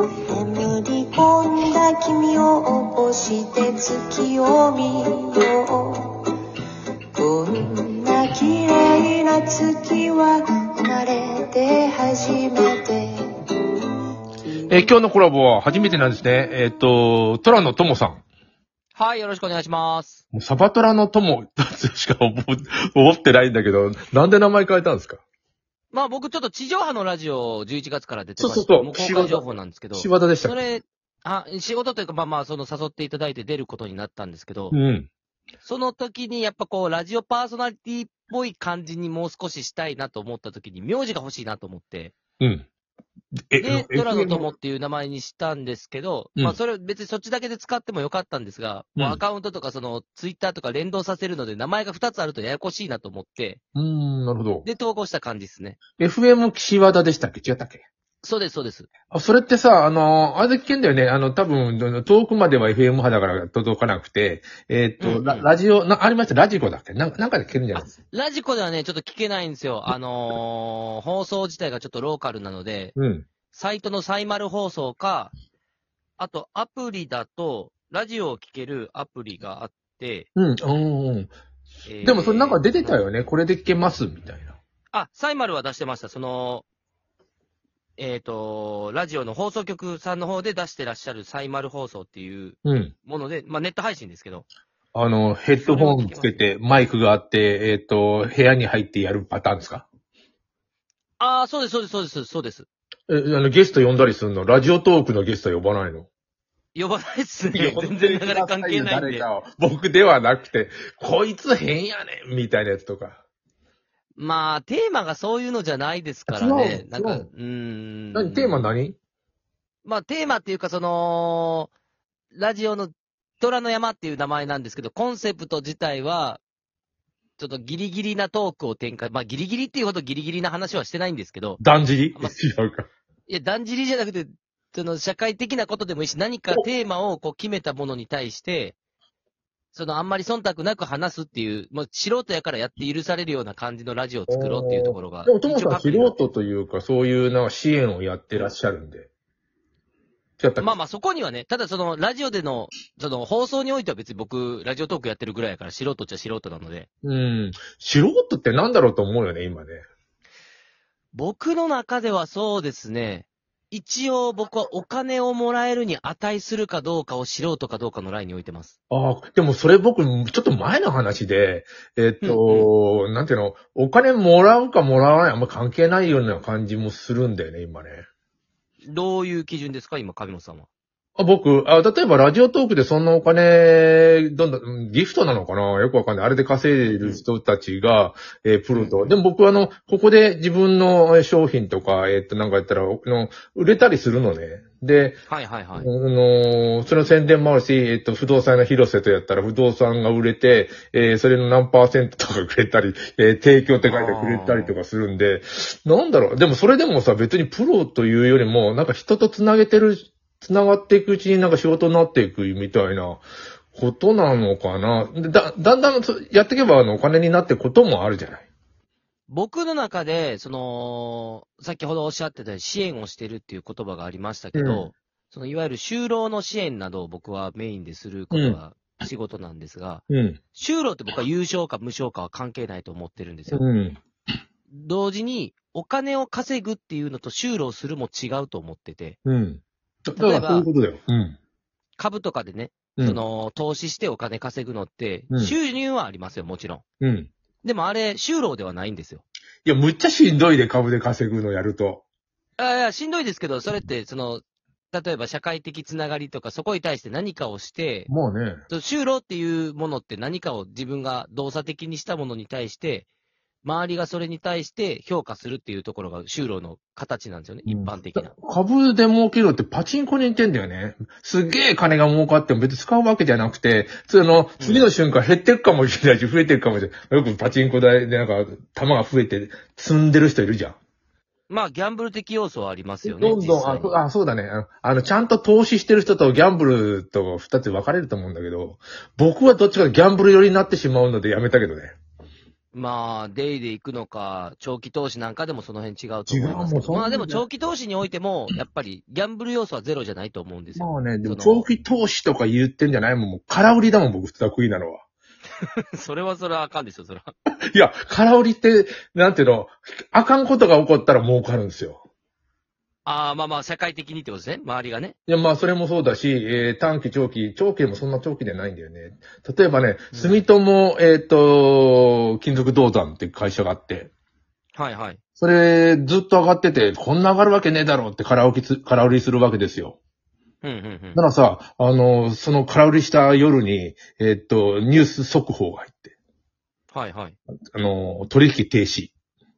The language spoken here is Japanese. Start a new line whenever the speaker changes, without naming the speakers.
んだ君を起こして月を見ようこんな綺麗な月は生まれて初めて
えー今日のコラボは初めてなんですね。えーっ、と、トラのトモさん。
はい、よろしくお願いします。
もうサバトラのト モしか思思ってないんだけど、なんで名前変えたんですか
まあ僕ちょっと地上波のラジオを11月から出てまして、
そうそうそう
もう公開情報なんですけど、
柴田でしたっ
そ
け
れ、あ、仕事というかまあまあその誘っていただいて出ることになったんですけど、
うん。
その時にやっぱこうラジオパーソナリティっぽい感じにもう少ししたいなと思った時に名字が欲しいなと思って、
うん。え
で、ドラの友
っ
っていう名前にしたんですけど、
うん
まあそれ別にそっちだけで使ってもよかったんですが、もうアカウントとかそのツイッターとか連動させるので名前が2つあるとややこしいなと思って、
うーん、なるほど。
で投稿した感じですね。
FM 岸和田でしたっけ違ったっけ
そうです、そうです。
あ、それってさ、あの、あれだけんだよね。あの、多分、遠くまでは FM 派だから届かなくて、えーっと、
うんうん
ラ、ラジオ、な、ありました、ラジコだっけなんかなんかで聞けるんじゃないですか。
ラジコではね、ちょっと聞けないんですよ。あのー放送自体がちょっとローカルなので、
うん。
サイトのサイマル放送か、あとアプリだと、ラジオを聞けるアプリがあって、
うん、うん、うん。
えー
でも、それなんか出てたよね。これで聞けます、みたいな。
あ、サイマルは出してました。その、えっ、と、ラジオの放送局さんの方で出してらっしゃるサイマル放送っていう
うん。
もので、まあネット配信ですけど。
あの、ヘッドホンつけて、マイクがあって、えっ、と、部屋に入ってやるパターンですか
ああ、そうです、そうです、そうです、そうです。
え、あの、ゲスト呼んだりするのラジオトークのゲスト呼ばないの
呼ばないっすね。全然流れ関係ないん
誰
で。
かを僕ではなくて、こいつ変やねんみたいなやつとか。
まあ、テーマがそういうのじゃないですからね。
違う
なんか、
違
うーん。
何、テーマ何
まあ、テーマっていうか、その、ラジオのドラの山っていう名前なんですけど、コンセプト自体は、ちょっとギリギリなトークを展開。まあ、ギリギリっていうほどギリギリな話はしてないんですけど、
だんじり
ま
違うか。
いや、だんじりじゃなくて、その社会的なことでもいいし、何かテーマをこう決めたものに対して、そのあんまり忖度なく話すっていう、もう素人やからやって許されるような感じのラジオを作ろうっていうところが。
でも、とも
一
さ
応
ん、
各
素
自の
人というか、そういうなんか支援をやってらっしゃるんで。違ったっけ
まあまあそこにはね、ただそのラジオでの、その放送においては別に僕、ラジオトークやってるぐらいやから素人っちゃ素人なので、
うん。素人ってなんだろうと思うよね、今ね。
僕の中ではそうですね、一応僕はお金をもらえるに値するかどうかを素人かどうかのラインに置いてます。
ああ、でもそれ僕、ちょっと前の話で、えっと、なんていうの、お金もらうかもらわないあんま関係ないような感じもするんだよね、今ね。
どういう基準ですか今、上本さんは。
あ僕あ、例えばラジオトークでそんなお金、どんどんうん、ギフトなのかなよくわかんない。あれで稼いでる人たちが、えープロと。でも僕はあの、ここで自分のえー商品とか、えーっと、なんかやったら、おの売れたりするのね。で、
はいはいはい。
あのその宣伝もあるし、えっと、不動産の広瀬とやったら不動産が売れて、えーそれの何パーセントとかくれたり、えー提供って書いてくれたりとかするんで、なんだろう、でもそれでもさ、別にプロというよりも、なんか人と繋げてる、繋がっていくうちになんか仕事になっていくみたいなことなのかな。でだ、だんだんそうやっていけば、あの、お金になっていくこともあるじゃない。
僕の中で、その、先ほどおっしゃってたように支援をしてるっていう言葉がありましたけ
う
ど、そのいわゆる就労の支援などを僕はメインですることが仕事なんですが、
うん。
就労って僕は有償か無償かは関係ないと思ってるんですよ。
うん。
同時に、お金を稼ぐっていうのと就労するも違うと思ってて、
うん。だだからそういうことだよ。うん。
株とかでね、
うん
そ、の、投資してお金稼ぐのって
う、ん
収入はありますよ、もちろん。
うん。
でもあれ、就労ではないんですよ。
いや、むっちゃしんどいで株で稼ぐのやると。
あいや、しんどいですけど、それって、その、例えば社会的つながりとか、そこに対して何かをして、
まあね。
と就労っていうものって何かを自分が動作的にしたものに対して、周りがそれに対して評価するっていうところが就労の形なんですよね、一般的な。
株で儲けるってパチンコに似てんだよね。すげえ金が儲かっても別に使うわけじゃなくて、その、次の瞬間減ってくかもしれないし、増えてくかもしれない。よくパチンコ台でなんか、玉が増えて積んでる人いるじゃん。
まあ、ギャンブル的要素はありますよね。
どんど
実
ん、
際
あ
に
そあ、そうだね。あのあの、ちゃんと投資してる人とギャンブルと二つ分かれると思うんだけど、僕はどっちかギャンブル寄りになってしまうのでやめたけどね。
まあ、デイで行くのか、長期投資なんかでもその辺違うと
違う
思います
も
けど
うそんな
まあでも長期投資においても、やっぱりギャンブル要素はゼロじゃないと思うんですよ。
まあね、でも
その
長期投資とか言ってんじゃないもん、もう空売りだもん、僕、得意なのは。
それはそれはあかんでしょ、それは。
いや、空売りって、なんていうの、あかんことが起こったら儲かるんですよ。
ああ、まあまあ、社会的にってことですね、周りがね。
いや、まあ、それもそうだし、えー短期、長期、長期でもそんな長期でないんだよね。例えばね、
うん
住友、えっ、と、金属銅山っていう会社があって、
はいはい。
それ、ずっと上がってて、こんな上がるわけねえだろうって空置きつ、空売りするわけですよ。
うんうん
だからさ、あの、その空売りした夜に、えっ、と、ニュース速報が入って、
うん。はいはい。
あの、取引停止。